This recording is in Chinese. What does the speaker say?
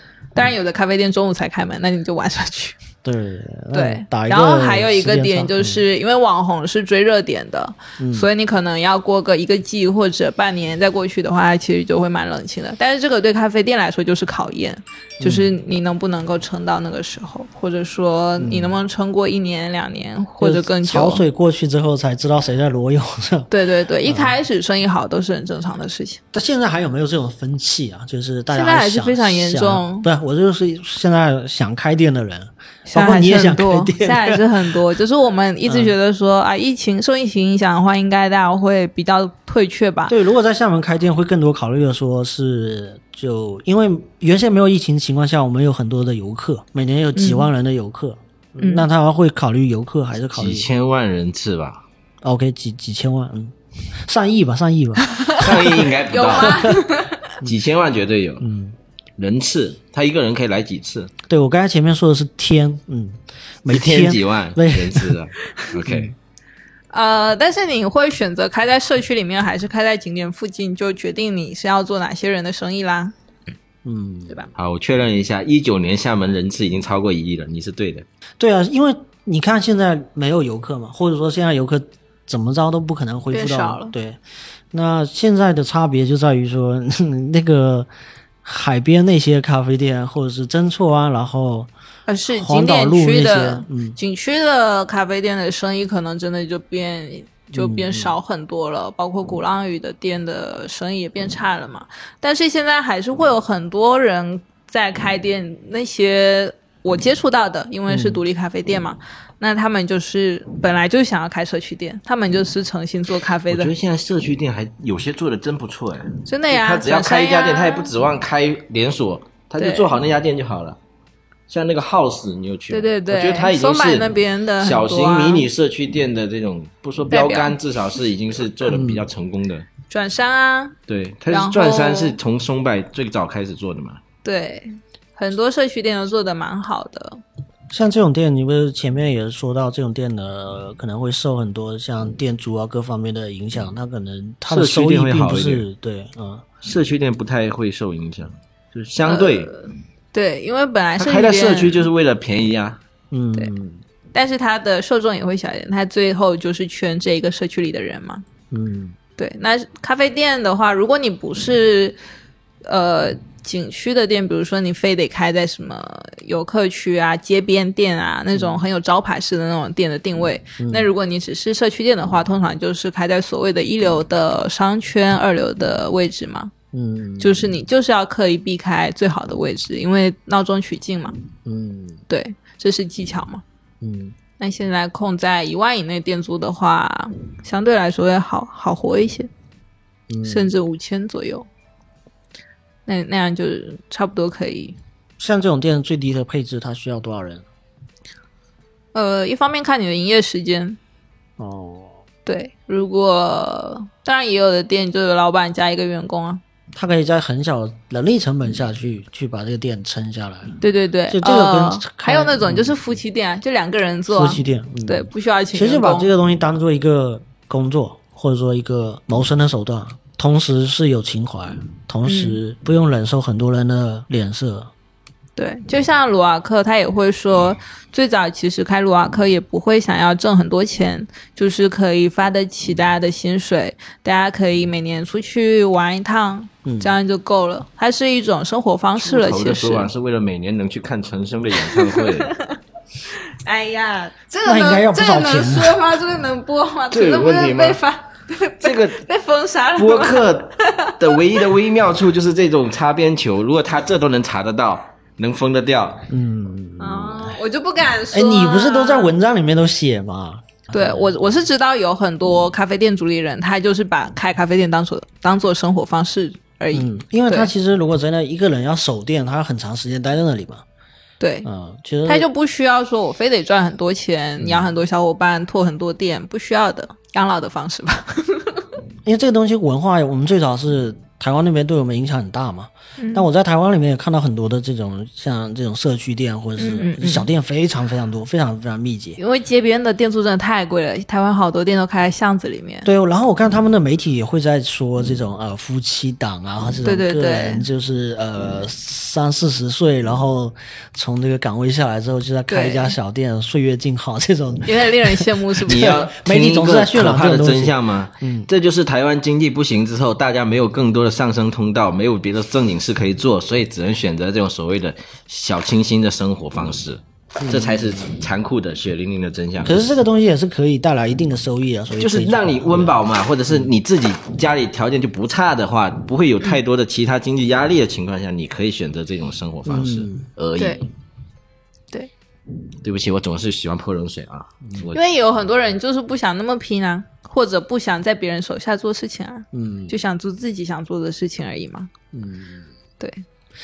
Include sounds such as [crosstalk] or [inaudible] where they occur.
当然，有的咖啡店中午才开门，那你就晚上去。对对嗯，打一个然后还有一个时间嗯点差就、是，因为网红是追热点的，所以你可能要过个一个季或者半年再过去的话，其实就会蛮冷清的。但是这个对咖啡店来说就是考验，就是嗯你能不能够撑到那个时候，或者说你能不能撑过一年、两年或者就是更久潮。水过去之后才知道谁在裸泳，是吧？对对嗯对，一开始生意好都是很正常的事情。但现在还有没有这种风气啊？就是大家现在还是想非常严想重不是，我就是现在想开店的人，现包在括还你是也很想开多，店，嗯现在还是很 [laughs] 多。就是我们一直觉得说、啊，疫情受疫情影响的话，应该大家会比较退却吧。对，如果在厦门开店，会更多考虑的说是就因为原先没有疫情情况下，我们有很多的游客，每年有几万人的游客，嗯那他会考虑游客还是考虑几千万人次吧， OK 几几千万，嗯，上亿吧，上亿吧， [laughs] 上亿应该 [laughs] 不有到，吗？ [laughs] 几千万绝对有。嗯，人次，他一个人可以来几次？对我刚才前面说的是天，嗯，每一天天几万对人次啊。OK，呃，但是你会选择开在社区里面，还是开在景点附近，就决定你是要做哪些人的生意啦。嗯，好，我确认一下，一九年厦门人次已经超过一亿了，你是对的。对啊，因为你看现在没有游客嘛，或者说现在游客怎么着都不可能恢变复少到了对。那现在的差别就在于说， [laughs] 那个海边那些咖啡店，或者是真错湾，然后而是景黄岛点路区那的些、，嗯，景区的咖啡店的生意，可能真的就变就嗯变少很多了，包括鼓浪屿的店的生意也变差了嘛。但是现在还是会有很多人在开店，那些我接触到的，因嗯为是独立咖啡店嘛，那他们就是本来就想要开社区店，他们就是诚心做咖啡我觉的得，现在社区店还有些做的真不错哎。真的呀。他只要开一家转店，山呀他也不指望开连锁，他就对做好那家店就好了。像那个 House，你有去吗？对对对我觉得他已松经柏是那边的很多小啊型迷你社区店的这种，不说标代表嗯杆，至少是已经是做的比较成功的。转山啊，对，他然后是钻山是从松柏最早开始做的嘛。对，很多社区店都做的蛮好的。像这种店，你不是前面也说到，这种店的可能会受很多像店租啊各方面的影响，它可能它的社区收益店会并好不一点是对，嗯，社区店不太会受影响，就是呃相对、对，因为本来他社开在店社区就是为了便宜啊。嗯但是它的受众也会小一点，它最后就是圈这一个社区里的人嘛。嗯，对，那咖啡店的话，如果你不是呃景区的店，比如说你非得开在什么游客区啊、街边店啊那种很有招牌式的那种店的定位，那如果你只是社区店的话，通常就是开在所谓的一流的商圈、二流的位置嘛。嗯就是你就是要刻意避开最好的位置，因为闹中取静嘛。嗯对，这是技巧嘛。嗯那现在控在一万以内店租的话，相对来说要好好活一些，嗯，甚至五千左右。那那样就是差不多可以。像这种店最低的配置，它需要多少人？呃，一方面看你的营业时间，哦，对，如果当然也有的店就是老板加一个员工啊，它可以在很小人力成本下嗯去去把这个店撑下来。对对对，就这个跟嗯呃、还有那种就是夫妻店啊，就两个人做、夫啊，妻店，嗯、对，，不需要请其实员把工这。个东西当做一个工作，或者说一个谋生的手段，同时是有情怀，嗯同时不用忍受很多人的脸啊色。对，就像卢瓦克，他也会说，最早其实开卢瓦克也不会想要挣很多钱，就是可以发得起大家的薪水，大家可以每年出去玩一趟，嗯这样就够了。它是一种生活方式了，头其的说实。完是为了每年能去看陈升的演唱会，哎呀，这那个应该要能不这少个钱能说吗？这个能播吗？这有个不问是题吗被发这个 [laughs] 被封杀了吗播客的唯一的微妙处就是这种擦边球，如果他这都能查得到，能封得掉，嗯哦，我就不敢说、哎，你不是都在？文章里面都写吗？对我，我是知道有很多咖啡店主理人，他就是把开咖啡店当做当做生活方式而已。嗯，因为他对其实如果真的一个人要守店，他很长时间待在那里嘛。对，嗯，其实他就不需要说我非得赚很多钱，养很多小伙伴，拓很多店，不需要的养老的方式吧。因为这个东西文化，我们最早是台湾那边对我们影响很大嘛。但我在台湾里面也看到很多的这种像这种社区店或者是小店，非常非常多，非常非常密集。 [laughs] 因为街边的店租真的太贵了，台湾好多店都开在巷子里面。对，然后我看他们的媒体也会在说这种呃夫妻档啊，这种对对个对人就是呃三四十岁，然后从这个岗位下来之后，就在开一家对小店，岁月静好这种。有点令人羡慕，是不你是？ [laughs] 要媒体听总一是个在渲染可怕这种的东西真相吗？嗯，这就是台湾经济不行之后，大家没有更多的上升通道，没有别的正经事可以做，所以只能选择这种所谓的小清新的生活方式，嗯这才是残酷的、血淋淋的真相。可是这个东西也是可以带来一定的收益啊，所以就是可以让你温饱嘛，或者是你自己家里条件就不差的话，不会有太多的其他经济压力的情况下，你可以选择这种生活方式嗯而已。对，对，对不起，我总是喜欢泼冷水啊。嗯我因为有很多人就是不想那么拼啊，或者不想在别人手下做事情啊，嗯，就想做自己想做的事情而已嘛，嗯，对，